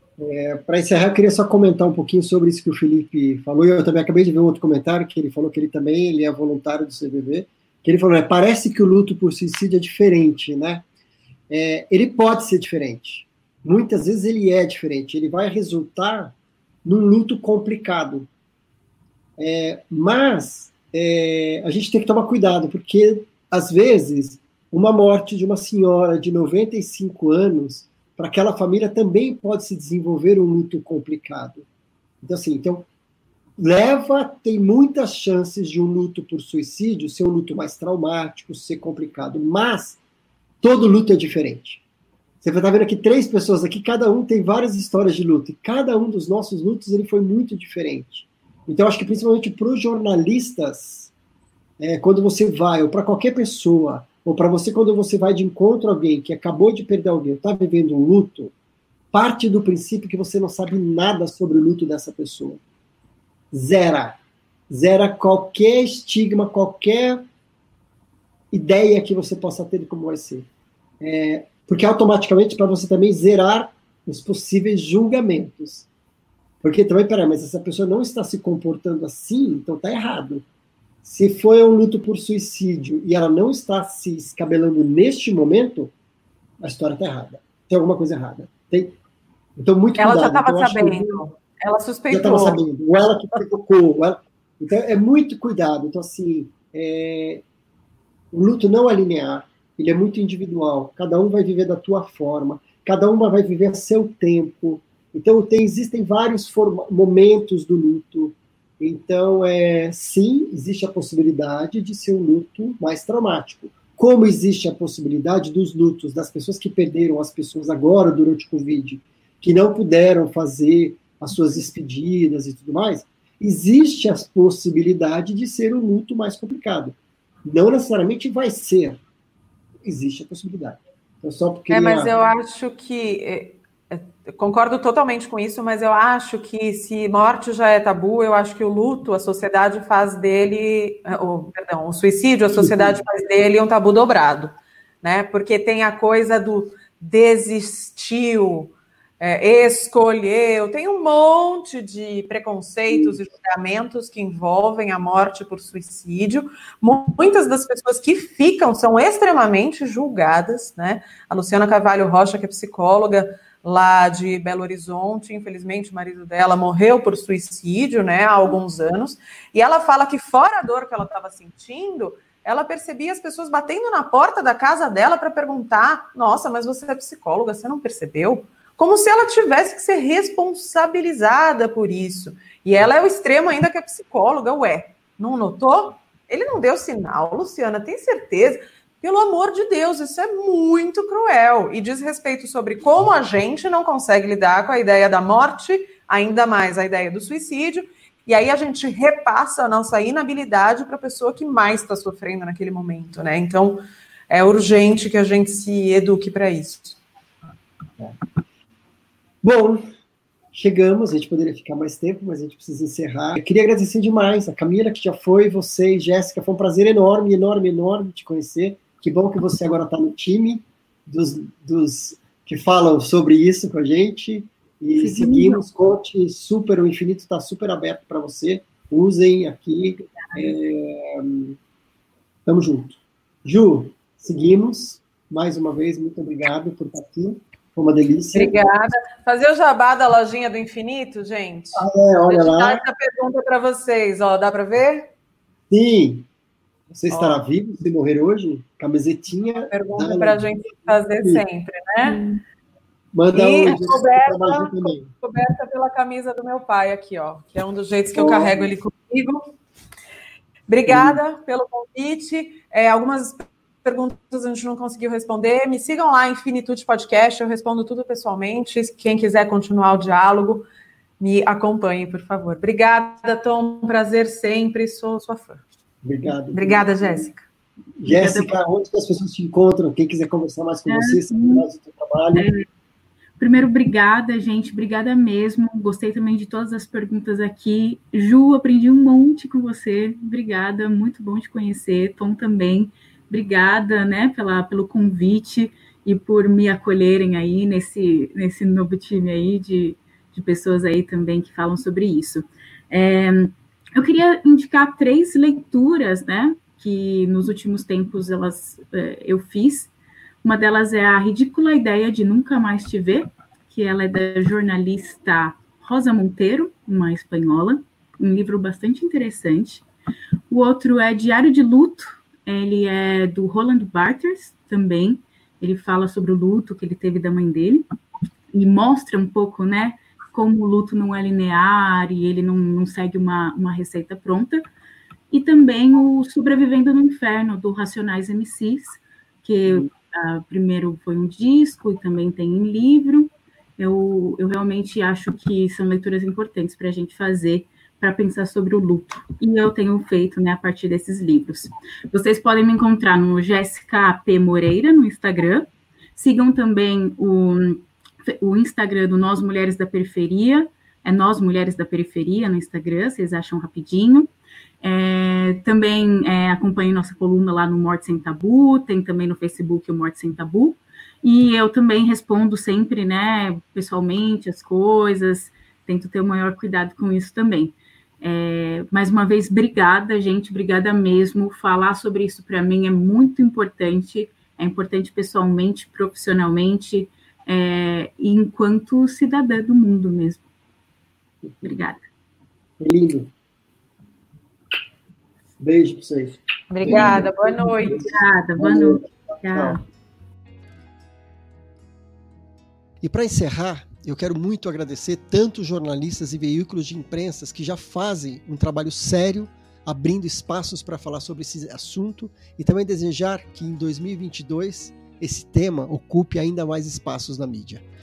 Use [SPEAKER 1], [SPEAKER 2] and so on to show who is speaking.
[SPEAKER 1] É, Para encerrar, eu queria só comentar um pouquinho sobre isso que o Felipe falou. Eu também acabei de ver um outro comentário que ele falou que ele também ele é voluntário do CVV. Que ele falou, né, parece que o luto por suicídio é diferente, né? É, ele pode ser diferente. Muitas vezes ele é diferente. Ele vai resultar num luto complicado. É, mas é, a gente tem que tomar cuidado, porque às vezes uma morte de uma senhora de 95 anos para aquela família também pode se desenvolver um luto complicado. Então, assim, então, leva, tem muitas chances de um luto por suicídio ser um luto mais traumático, ser complicado, mas todo luto é diferente. Você vai estar vendo aqui três pessoas aqui, cada um tem várias histórias de luto, e cada um dos nossos lutos ele foi muito diferente. Então, acho que principalmente para os jornalistas, é, quando você vai, ou para qualquer pessoa, ou para você, quando você vai de encontro a alguém que acabou de perder alguém, está vivendo um luto, parte do princípio que você não sabe nada sobre o luto dessa pessoa. Zera. Zera qualquer estigma, qualquer ideia que você possa ter de como vai ser. É, porque automaticamente para você também zerar os possíveis julgamentos. Porque também, peraí, mas essa pessoa não está se comportando assim, então está errado. Se foi um luto por suicídio e ela não está se escabelando neste momento, a história está errada. Tem alguma coisa errada. Tem... Então, muito
[SPEAKER 2] ela
[SPEAKER 1] cuidado.
[SPEAKER 2] já estava
[SPEAKER 1] então,
[SPEAKER 2] sabendo. Ela suspeitou.
[SPEAKER 1] Já estava sabendo. Ou ela que provocou. Ela... Então, é muito cuidado. Então, assim, é... o luto não é linear. Ele é muito individual. Cada um vai viver da tua forma. Cada uma vai viver a seu tempo. Então, tem, existem vários forma... momentos do luto. Então, é, sim, existe a possibilidade de ser um luto mais traumático. Como existe a possibilidade dos lutos das pessoas que perderam as pessoas agora durante o Covid, que não puderam fazer as suas despedidas e tudo mais, existe a possibilidade de ser um luto mais complicado. Não necessariamente vai ser, existe a possibilidade.
[SPEAKER 2] Então, só porque é, mas eu acho que concordo totalmente com isso, mas eu acho que se morte já é tabu, eu acho que o luto, a sociedade faz dele, o, perdão, o suicídio, a sociedade faz dele um tabu dobrado, né? Porque tem a coisa do desistiu, é, escolheu, tem um monte de preconceitos e julgamentos que envolvem a morte por suicídio. Muitas das pessoas que ficam são extremamente julgadas, né? A Luciana Carvalho Rocha, que é psicóloga, lá de Belo Horizonte. Infelizmente, o marido dela morreu por suicídio, né, há alguns anos. E ela fala que, fora a dor que ela estava sentindo, ela percebia as pessoas batendo na porta da casa dela para perguntar: Nossa, mas você é psicóloga, você não percebeu? Como se ela tivesse que ser responsabilizada por isso. E ela é o extremo ainda que é psicóloga, ué. Não notou? Ele não deu sinal, Luciana, tem certeza? Pelo amor de Deus, isso é muito cruel e diz respeito sobre como a gente não consegue lidar com a ideia da morte, ainda mais a ideia do suicídio, e aí a gente repassa a nossa inabilidade para a pessoa que mais está sofrendo naquele momento, né? Então é urgente que a gente se eduque para isso.
[SPEAKER 1] Bom, chegamos, a gente poderia ficar mais tempo, mas a gente precisa encerrar. Eu queria agradecer demais a Camila, que já foi, você e Jéssica, foi um prazer enorme, enorme, enorme te conhecer. Que bom que você agora está no time dos, dos, que falam sobre isso com a gente. E Sim, seguimos, conte super, o infinito está super aberto para você. Usem aqui. É, tamo junto. Ju, seguimos. Mais uma vez, muito obrigado por estar aqui. Foi uma delícia.
[SPEAKER 2] Obrigada. Fazer o jabá da lojinha do infinito, gente.
[SPEAKER 1] Ah, é, olha lá.
[SPEAKER 2] essa pergunta para vocês, ó, dá para ver?
[SPEAKER 1] Sim. Você estará vivo se morrer hoje? Camisetinha.
[SPEAKER 2] Pergunta para a gente fazer sempre, né?
[SPEAKER 1] Manda
[SPEAKER 2] e um coberta, coberta pela camisa do meu pai aqui, ó, que é um dos jeitos que eu carrego ele comigo. Obrigada pelo convite. É, algumas perguntas a gente não conseguiu responder. Me sigam lá em Finitude Podcast, eu respondo tudo pessoalmente. Quem quiser continuar o diálogo, me acompanhe, por favor. Obrigada, Tom. Prazer sempre. Sou sua fã.
[SPEAKER 1] Obrigado.
[SPEAKER 2] Obrigada, Jéssica.
[SPEAKER 1] Jéssica, onde as pessoas te encontram? Quem quiser conversar mais com é, você, saber mais do seu trabalho. É.
[SPEAKER 3] Primeiro, obrigada, gente. Obrigada mesmo. Gostei também de todas as perguntas aqui. Ju, aprendi um monte com você. Obrigada, muito bom te conhecer. Tom também. Obrigada, né, pela, pelo convite e por me acolherem aí nesse, nesse novo time aí de, de pessoas aí também que falam sobre isso. É, eu queria indicar três leituras, né, que nos últimos tempos elas é, eu fiz. Uma delas é a ridícula ideia de nunca mais te ver, que ela é da jornalista Rosa Monteiro, uma espanhola, um livro bastante interessante. O outro é Diário de Luto, ele é do Roland Barthes também. Ele fala sobre o luto que ele teve da mãe dele e mostra um pouco, né, como o luto não é linear e ele não, não segue uma, uma receita pronta. E também o Sobrevivendo no Inferno, do Racionais MCs, que uh, primeiro foi um disco e também tem em livro. Eu, eu realmente acho que são leituras importantes para a gente fazer para pensar sobre o luto. E eu tenho feito né, a partir desses livros. Vocês podem me encontrar no Jéssica P. Moreira, no Instagram. Sigam também o o Instagram do Nós Mulheres da Periferia, é Nós Mulheres da Periferia no Instagram, vocês acham rapidinho. É, também é, acompanhe nossa coluna lá no Morte Sem Tabu, tem também no Facebook o Morte Sem Tabu. E eu também respondo sempre, né, pessoalmente, as coisas, tento ter o maior cuidado com isso também. É, mais uma vez, obrigada, gente, obrigada mesmo. Falar sobre isso para mim é muito importante, é importante pessoalmente, profissionalmente, é, enquanto cidadã do mundo mesmo. Obrigada.
[SPEAKER 1] Lindo. Beijo para vocês.
[SPEAKER 2] Obrigada, boa noite.
[SPEAKER 3] Obrigada, boa noite. Tchau.
[SPEAKER 1] E para encerrar, eu quero muito agradecer tantos jornalistas e veículos de imprensa que já fazem um trabalho sério, abrindo espaços para falar sobre esse assunto e também desejar que em 2022 esse tema ocupe ainda mais espaços na mídia.